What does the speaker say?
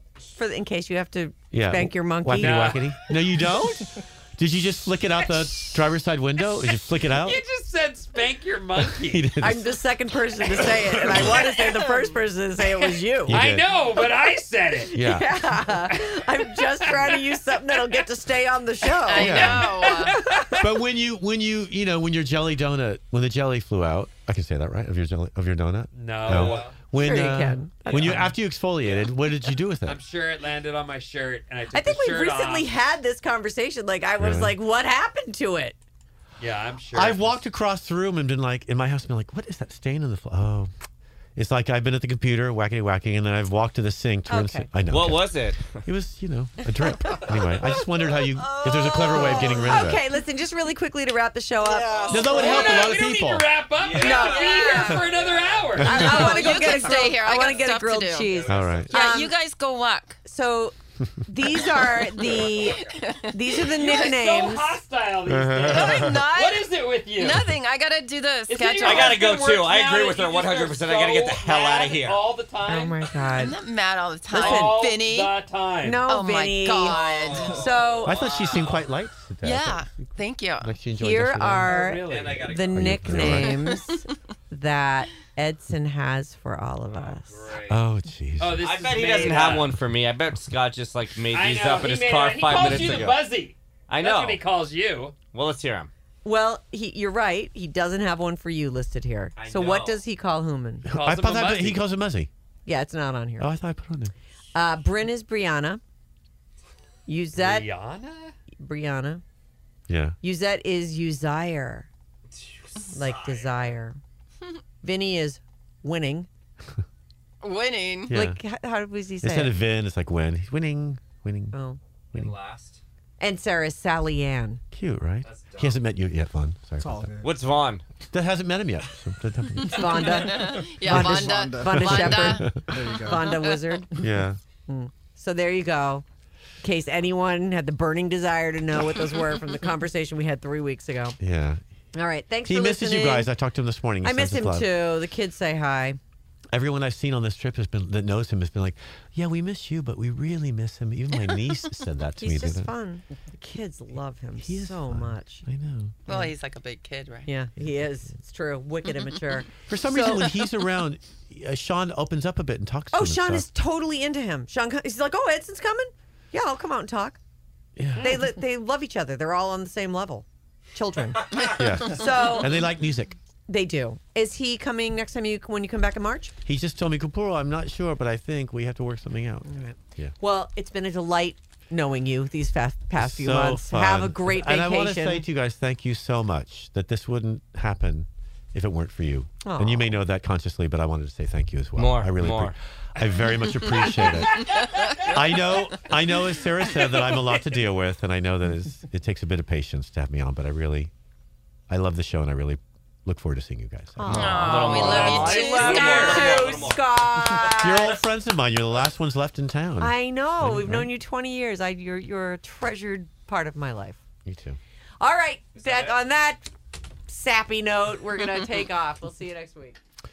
For the, in case you have to Yeah. spank your monkey. Wackety No. wackety. No, you don't. Did you just flick it out the driver's side window? Did you flick it out? You just said spank your He monkey. did. I'm the second person to say it, and I want to say the first person to say it was you. You I did. know, but I said it. Yeah. I'm just trying to use something that'll get to stay on the show. I know. But when you when you you know when your jelly donut when the jelly flew out, I can say that right of your jelly of your donut. No. When Sure you uh, can. That's when you fine. after you exfoliated, what did you do with I'm it? sure it landed on my shirt, and I took I think the we shirt recently off. had this conversation. Like I was Really? like, what happened to it? Yeah, I'm sure. I've walked across the room and been like in my house, been like, what is that stain on the floor? Oh, it's like I've been at the computer wackety whacking, and then I've walked to the sink to rinse Okay. it. I know. What okay. was it? It was you know a drip. anyway, I just wondered how you if there's a clever way of getting rid of it. Okay, listen, just really quickly to wrap the show up. No, that would No, help Oh, no, a lot we of don't people. need to wrap up. We No. have to be here for another hour. I, I want to You go can get a stay grilled, here. I I want got to get stuff a to grilled do. cheese. All right. Yeah, Um, you guys go walk. So These are the these are the so nicknames. hostile these Uh-huh. days. I'm not. What is it with you? Nothing. I gotta do the Is it schedule. your I gotta go, husband works too. I now agree that with you her just are 100%. I gotta get the so hell outta mad here. All the Oh time. my I'm god. not mad all the time, all Oh, Vinny. the time. No, Oh my Vinny. god. So I thought she seemed quite light today. Yeah. Thank you. Like she enjoyed here yesterday. are Oh, Really? And I gotta the go. nicknames that Edson has for all of us. Oh, jeez. Oh, this I is bet he made doesn't have up. one for me. I bet Scott just like made I these know, up in he his made car it up. five he minutes calls you ago. the Buzzy. I That's know. what he calls you. Well, let's hear him. Well, he, you're right. He doesn't have one for you listed here. I so what know. does he call Human? He calls I him thought a that Buzzy. he calls him Muzzy. Yeah, it's not on here. Oh, I thought I put it on there. Uh, Bryn is Brianna. Uzette, Rihanna? Brianna. Yeah. Uzette is Uzire, like desire. Vinny is winning. Winning. Yeah. Like, how, how was he say Instead it? of Vin, it's like when. He's winning, winning. oh. Last. And Sarah is Sally Ann. Cute, right? That's dumb. He hasn't met you yet, Vaughn. Sorry. It's all about good. What's Vaughn? that. that hasn't met him yet. So that doesn't- Vonda. Yeah, Vonda's- Vonda. Vonda Vonda. Shepherd. There you go. Vonda Wizard. yeah. So there you go. In case anyone had the burning desire to know what those were from the conversation we had three weeks ago. Yeah. All right. Thanks He for misses listening. you guys. I talked to him this morning. He I miss sends his him love. too. The kids say hi. Everyone I've seen on this trip has been that knows him has been like, "Yeah, we miss you, but we really miss him." Even my niece said that to me. He's the just other- fun. The kids love him He is so fun. much. I know. Well, he's like a big kid, right? Yeah, he is. It's true. Wicked immature. For some So- reason, when he's around, uh, Sean opens up a bit and talks. to Oh, him and Sean is stuff. totally into him. Sean, co- he's like, oh, Edson's coming. Yeah, I'll come out and talk. Yeah. They li- they love each other. They're all on the same level, children. yeah. So and they like music. they do. Is he coming next time you when you come back in March? He just told me, Kapuro, I'm not sure, but I think we have to work something out. Yeah. Well, it's been a delight knowing you these fa- past few so months. fun. Have a great vacation. And I want to say to you guys, thank you so much that this wouldn't happen if it weren't for you. And you may know that consciously, but I wanted to say thank you as well. More, I really, more. I very much appreciate it. I know, I know, as Sarah said, that I'm a lot to deal with, and I know that it's, it takes a bit of patience to have me on. But I really, I love the show, and I really look forward to seeing you guys. Oh, we love you too, Love Star. you too, Scott. You're old friends of mine. You're the last ones left in town. I know. We've Mm. right? known you 20 years. I, you're you're a treasured part of my life. you too. All right. That, on that sappy note, we're going to take off. We'll see you next week.